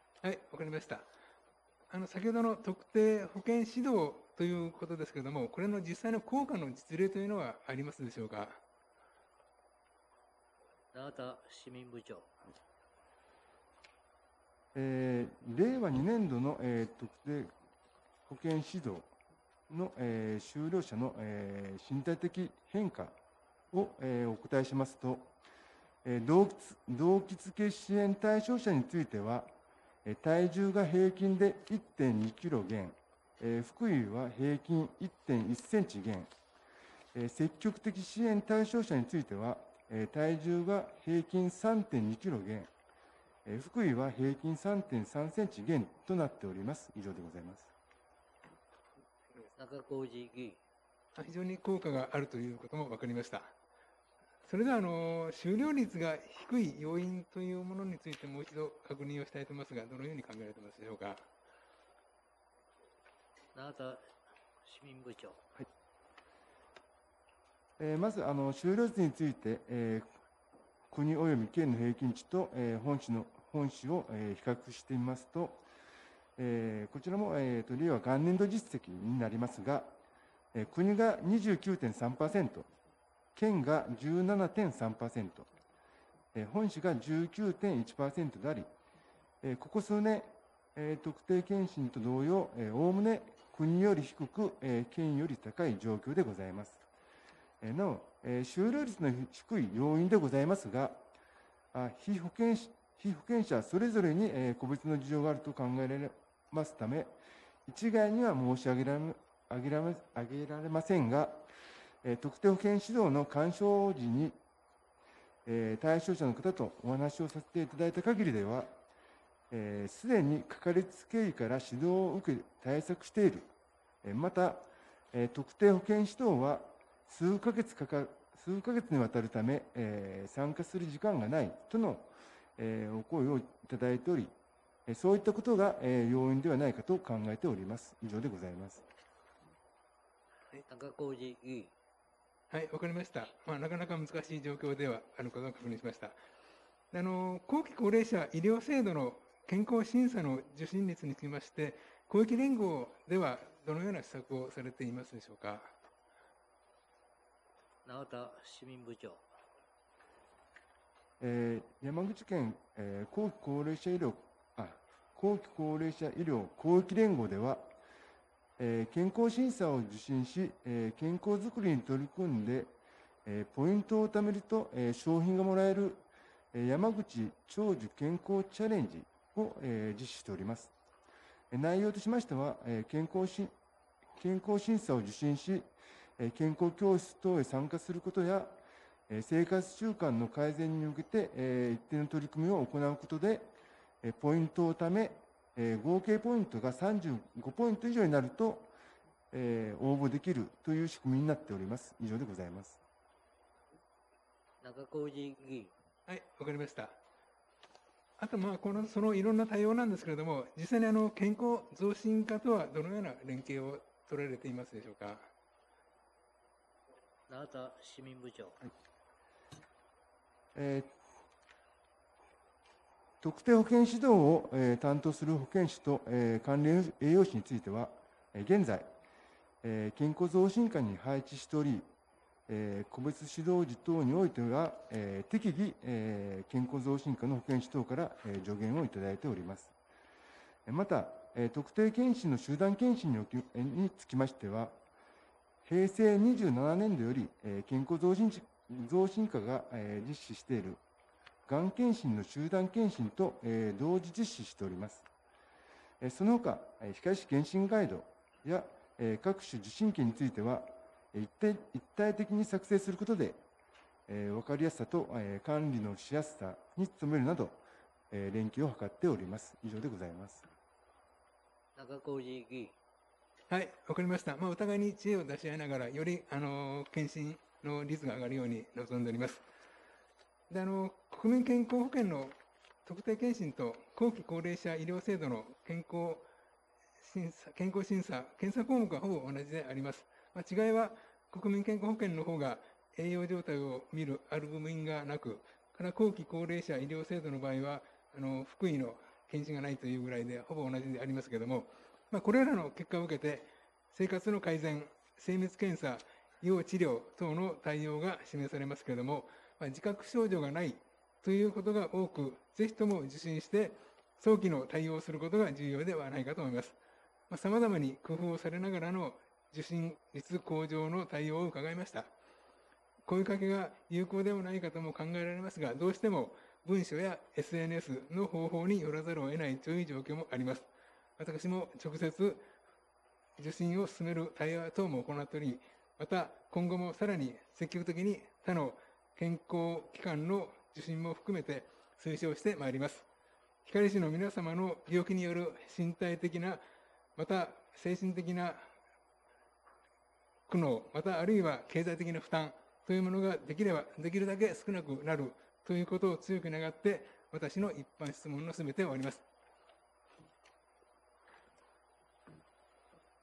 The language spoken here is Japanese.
はい、わかりました。あの先ほどの特定保険指導ということですけれども、これの実際の効果の実例というのはありますでしょうか？永田市民部長。えー令和2年度の、えー特定保険指導の、えー終了者の、えー身体的変化を、えーお答えしますと、えー動機動機付け支援対象者については、えー体重が平均で1.2キロ減、えー腹囲は平均1.1センチ減、えー積極的支援対象者については、えー体重が平均3.2キロ減、えー福井は平均3.3センチ減となっております。以上でございます。中小路議員。あ非常に効果があるということも分かりました。それではあの終了率が低い要因というものについてもう一度確認をしたいと思いますが、どのように考えられてますでしょうか？永田市民部長。えーまず、あの終了率について、えー国及び県の平均値と、えー本市の本市を、えー比較してみますと、えーこちらも、えーと令和元年度実績になりますが、えー国が29.3%、県が17.3%、えー本市が19.1%であり、えーここ数年、えー特定健診と同様、おおむね国より低く、えー県より高い状況でございます。えーなお、えー終了率の低い要因でございますが、あ被保険し被保険者それぞれに、個別の事情があると考えられますため、一概には申し上げられ挙げられ挙げられませんが、え特定保険指導の干渉時に、え対象者の方とお話をさせていただいた限りでは、えすでにかかりつけ医から指導を受け対策している、えまた、え特定保険指導は数ヶ月かか数ヶ月にわたるため、え参加する時間がないとの、えお声をいただいており、そういったことが、えー要因ではないかと考えております。以上でございます。中小路議員。はい、わかりました。まあ、なかなか難しい状況ではあるかが確認しました。であの後期高齢者医療制度の健康審査の受診率につきまして、公益連合ではどのような施策をされていますでしょうか？永田市民部長。えー山口県、えー後期高齢者医療あ後期高齢者医療公益連合では、え健康審査を受診し、え健康づくりに取り組んで、えポイントを貯めると、え商品がもらえる、え山口長寿健康チャレンジを、え実施しております。内容としましては、え健康し健康審査を受診し、え健康教室等へ参加することや、生活習慣の改善に向けて、え一定の取り組みを行うことで、ポイントを貯め、えー合計ポイントが35ポイント以上になると、えー応募できるという仕組みになっております。以上でございます。中小路議員。はい、わかりました。あと、まあ、この、そのいろんな対応なんですけれども、実際にあの、健康増進化とはどのような連携を取られていますでしょうか？永田市民部長。えー特定保険指導を、担当する保健師と、関連栄養士については、現在、健康増進課に配置しており、個別指導時等においては、適宜、健康増進課の保健師等から、助言をいただいております。また、特定健診の集団健診につきましては、平成27年度より、健康増進課が、実施しているがん検診の集団検診と、えー同時実施しております。えーその他、えー歯科医師検診ガイドや、えー各種受診券については、えー一体一体的に作成することで、えー分かりやすさと、えー管理のしやすさに努めるなど、えー連携を図っております。以上でございます。中小路議員。はい、わかりました。まあ、お互いに知恵を出し合いながら、より、あの、検診の率が上がるように望んでおります。で、あの、国民健康保険の特定健診と後期高齢者医療制度の健康審査、健康審査、検査項目はほぼ同じであります。まあ、違いは、国民健康保険の方が栄養状態を見るアルブミンがなく、から後期高齢者医療制度の場合は、あの、福井の検診がないというぐらいで、ほぼ同じでありますけれども、まあ、これらの結果を受けて、生活の改善、精密検査、要治療等の対応が示されますけれども、まあ、自覚症状がないということが多く、ぜひとも受診して、早期の対応をすることが重要ではないかと思います。まあ、様々に工夫をされながらの受診率向上の対応を伺いました。声かけが有効ではないかとも考えられますが、どうしても文書や SNS の方法によらざるを得ないという状況もあります。私も直接受診を進める対話等も行っており、また今後もさらに積極的に他の健康機関の受診も含めて推奨してまいります。光市の皆様の病気による身体的な、また精神的な苦悩、またあるいは経済的な負担というものができれば、できるだけ少なくなるということを強く願って、私の一般質問のすべてを終わります。